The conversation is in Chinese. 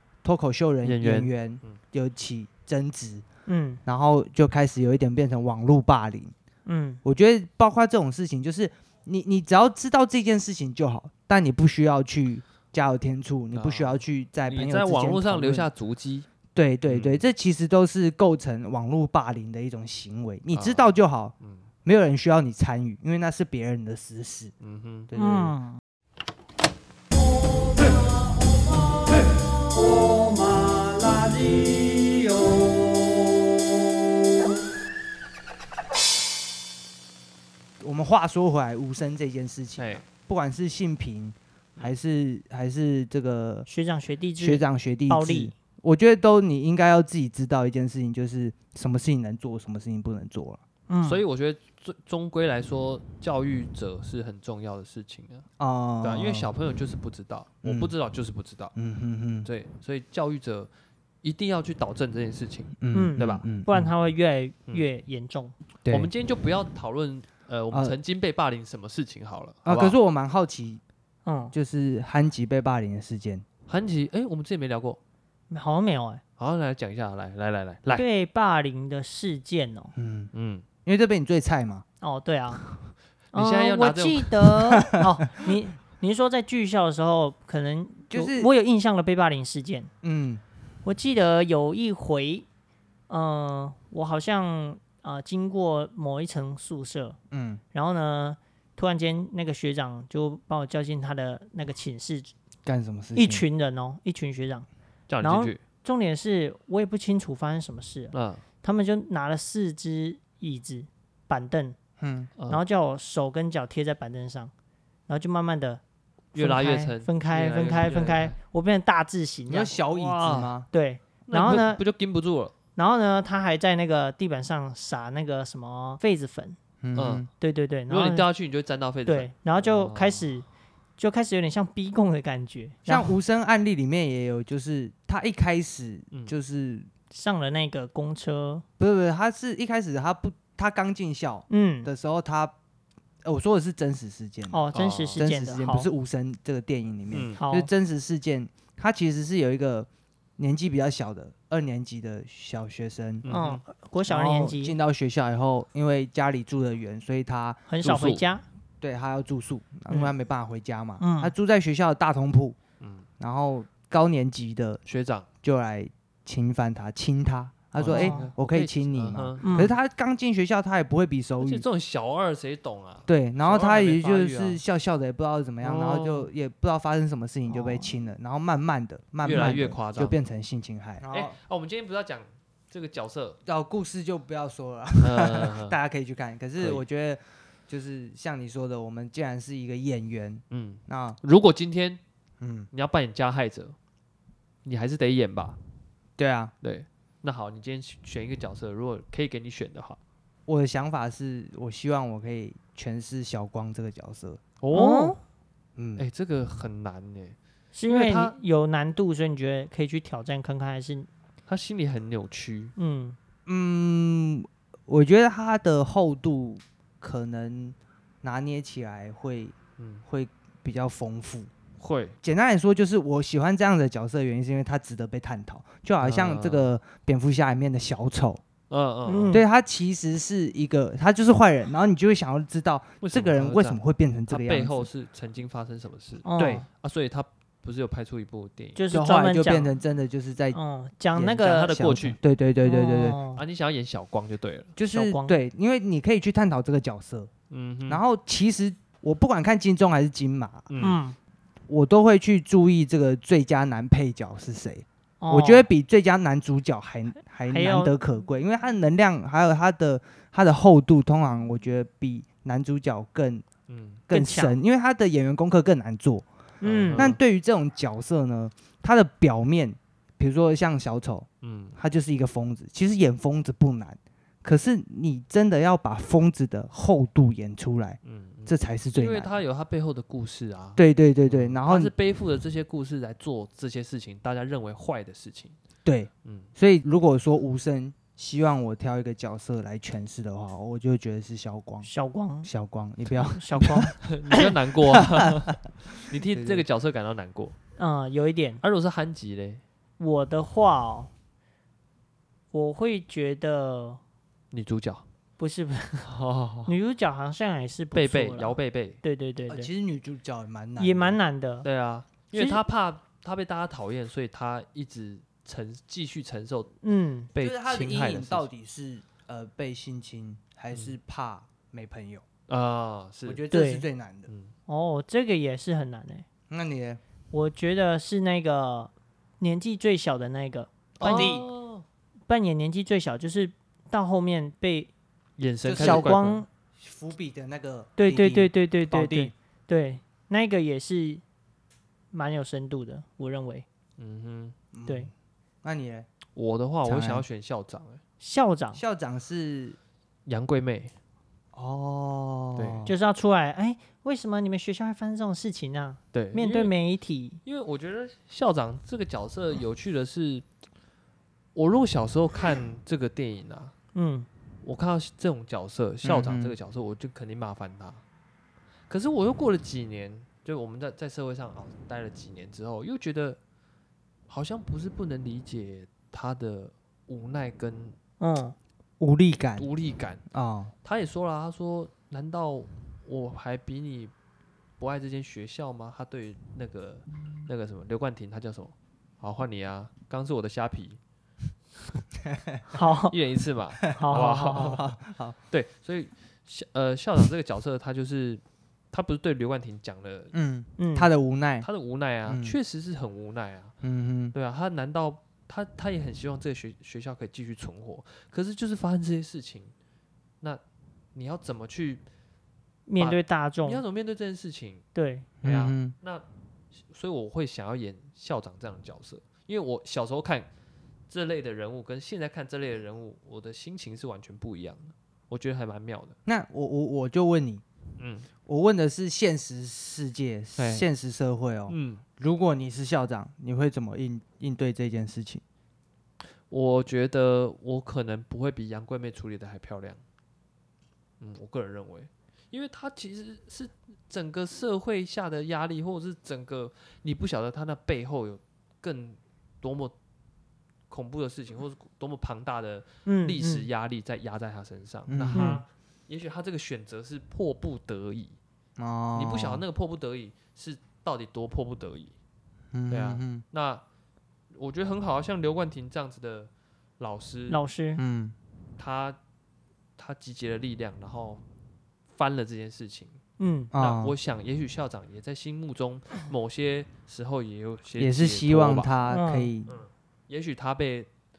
脱口秀人演演员员嗯有起争执，嗯然后就开始有一点变成网络霸凌。嗯我觉得包括这种事情，就是你你只要知道这件事情就好，但你不需要去加油添醋，你不需要去在朋友啊你之在间网络讨上论留下足迹，对对对，嗯这其实都是构成网络霸凌的一种行为，你知啊道就好，嗯没有人需要你参与，因为那是别人的私事。嗯哼，对对对嗯，我们话说回来，无声这件事情，哎，不管是性平，嗯还是还是这个学长学弟制，学长学弟暴制力，我觉得都你应该要自己知道一件事情，就是什么事情能做，什么事情不能做了。嗯，所以我觉得终终归来说，教育者是很重要的事情啊，哦、对啊，因为小朋友就是不知道，我不嗯知道就是不知道，嗯哼哼，对，所以教育者一定要去导正这件事情。嗯对吧嗯不然他会越来嗯越严重。对我们今天就不要讨论呃，我们啊曾经被霸凌什么事情好了啊，好不好可是我蛮好奇，嗯，就是憨吉被霸凌的事件，韩琦，哎，我们之前没聊过，好像没有哎，好，来讲一下，来来来来来，对霸凌的事件哦，嗯，嗯，，因为这边你最菜嘛，哦，对啊你现在要嗯拿我这种记得 哦，你你是说在剧校的时候，可能就有是我有印象的被霸凌事件，嗯我记得有一回，呃，我好像啊、呃经过某一层宿舍，嗯然后呢，突然间那个学长就把我叫进他的那个寝室，干嗯什么事情？一群人哦，一群学长。叫你然后进去，重点是我也不清楚发生什么事了，啊嗯，他们就拿了四只椅子、板凳，嗯嗯然后叫我手跟脚贴在板凳上，然后就慢慢的越拉越沉，分开、越来越分沉越开、分来越开沉，我变成大字形你这要样。小椅子吗？对，那然后不呢不就盯不住了？然后呢，他还在那个地板上撒那个什么痱子粉，嗯嗯对对对，如然后果你掉下去，你就会沾到痱子粉。对，然后就哦开始就开始有点像逼供的感觉，然像后无声案例里面也有，就是他一开始嗯就是、上了那个公车，不是不是，他是一开始他不他刚进校嗯，的时候他，呃我说的是真实事件，哦，真哦实事真件实的事，件好不是无声这个电影里面，嗯，好就是，真实事件，他其实是有一个年纪比较小的二年级的小学生，嗯嗯哼，，国小二然后年级哦进到学校以后，因为家里住的远，所以他很少住宿回家，对他要住宿，因嗯为他没办法回家嘛，嗯他住在学校的大通铺，嗯然后高年级的学长，嗯就来侵犯他，亲他，他说：“哦哎、我我可以亲你吗？”？嗯哼可是嗯他刚进学校，他也不会比手而语且这，种小二谁懂啊？对，然后小孩他还没也发就育啊是笑笑的，也不知道怎么样，然后就也不知道发生什么事情就被亲了，然后慢慢的、慢越来慢越地夸就张变成性侵害。哦然哎，后哦，我们今天不是要讲这个角色，哦，故事就不要说了， 嗯大家可以去看。可可以是我觉得，就是像你说的，我们既然是一个演员，嗯，那如果今天嗯，你要扮演加害者，你还是得演吧？对啊，对，那好，你今天选一个角色，如果可以给你选的话，我的想法是，我希望我可以诠释小光这个角色。哦，嗯，哎，这个很难呢，是因因为为他你有难度，所以你觉得可以去挑战看看，还是他心里很扭曲，嗯嗯，我觉得它的厚度可能拿捏起来会嗯，会比较丰富。会，简单来说，就是我喜欢这样的角色，原因是因为它值得被探讨。就好像啊这个蝙蝠侠里面的小丑，嗯嗯，对他其实是一个，他就是坏人，然后你就会想要知道为什这么个他人会为什这样么会变成这他个样背子。后是曾经发生什么事哦对啊？所以他不是有拍出一部电影就是就后专来门就变讲成真的就是在嗯讲那演讲个他的小过丑去对对对对对对，哦啊？你想要演小光就对了，就小是光对，因为你可以去探讨这个角色。嗯哼，然后其实我不管看金钟还是金马，嗯嗯，我都会去注意这个最佳男配角是谁。我哦觉得比最佳男主角还还还要难得可贵，因为他的能量还有他的他的厚度，通常我觉得比男主角更嗯更强深，因为他的演员功课更难做。嗯那对于这种角色呢，他的表面，比如说像小丑，嗯他就是一个疯子。其实演疯子不难，可是你真的要把疯子的厚度演出来，嗯，嗯这才是最因为难的。他有他背后的故事啊，对对对对，然后他是背负着这些故事来做这些事情，大家认为坏的事情，对，嗯所以如果说无声希望我挑一个角色来诠释的话，我就会觉得是小光。小光，小光，你不要小 光，你不要难过啊， 你替对对这个角色感到难过。嗯，有一点。啊而、如果是憨吉嘞，我的话、哦，我会觉得女主角，不是不是，哦，女主角好像也是不贝错贝啦姚贝贝，对对对呃对，其实女主角也蛮难，也蛮。难的。对啊，因其为实他怕他被大家讨厌，所以他一直承继续承受嗯，就被是她的侵阴害影事到情底是呃被性侵，还是怕没朋友？啊，是，我觉得这对是最难的。嗯，哦，这个也是很难诶、那你呢我觉得是那个年纪最小的那个班底哦扮演年纪最小，就是到后面被眼神就开始是小怪怪的光，伏笔的那个对弟对弟对对对宝对弟对，对，那个也是蛮有深度的，我认为。嗯嗯对，那你呢哼，我的话，我长会想要安选校长，哎校长校长是杨贵妹，哦，就是要出来，哎，为什么你们学校会发生这种事情啊？对，面因对为媒体，因为我觉得校长这个角色有趣的是，我如果小时候看这个电影啊，嗯，我看到这种角色，校长嗯这哼个角色，我就肯定骂翻他。可是我又过了几年，就我们在在社会上啊待了几年之后，又觉得好像不是不能理解他的无奈跟嗯，无力感无力感。哦，他也说了啊，他说：“难道我还比你不爱这间学校吗？”他对于那个那个什么刘冠廷，他叫什么？好，换你啊！刚是我的虾皮，好，好一人一次嘛。 好好好，好好， 对，所以校呃校长这个角色，他就是他不是对刘冠廷讲了嗯，嗯，他的无奈，他的无奈啊，嗯确实是很无奈啊，嗯对啊，他难道他他也很希望这个学学校可以继续存活，可是就是发生这些事情，那你要怎么去，面把对大你要众，怎么面对这件事情？对，哼，对啊嗯那所以我会想要演校长这样的角色，因为我小时候看这类的人物，跟现在看这类的人物，我的心情是完全不一样的，我觉得还蛮妙的哼，，那我我我就问你，嗯我问的是现实世界、哎现实社会哦，嗯。如果你是校长，你会怎么应应对这件事情？我觉得我可能不会比杨贵妹处理的还漂亮。嗯，我个人认为，因为她其实是整个社会下的压力，或者是整个你不晓得她那背后有更多么恐怖的事情，或是多么庞大的嗯，历史嗯压力在压在她身上。嗯那嗯她也许她这个选择是迫不得已，哦，你不晓得那个迫不得已是到底多迫不得已。那对啊嗯那我觉得很好啊，像刘冠廷这样子的老师，老师，嗯他他集结了力量，然后翻了这件事情。嗯，那啊，我想，也许校长也在心目中某些时候也有些也是解脱希望吧，他可嗯以也许他被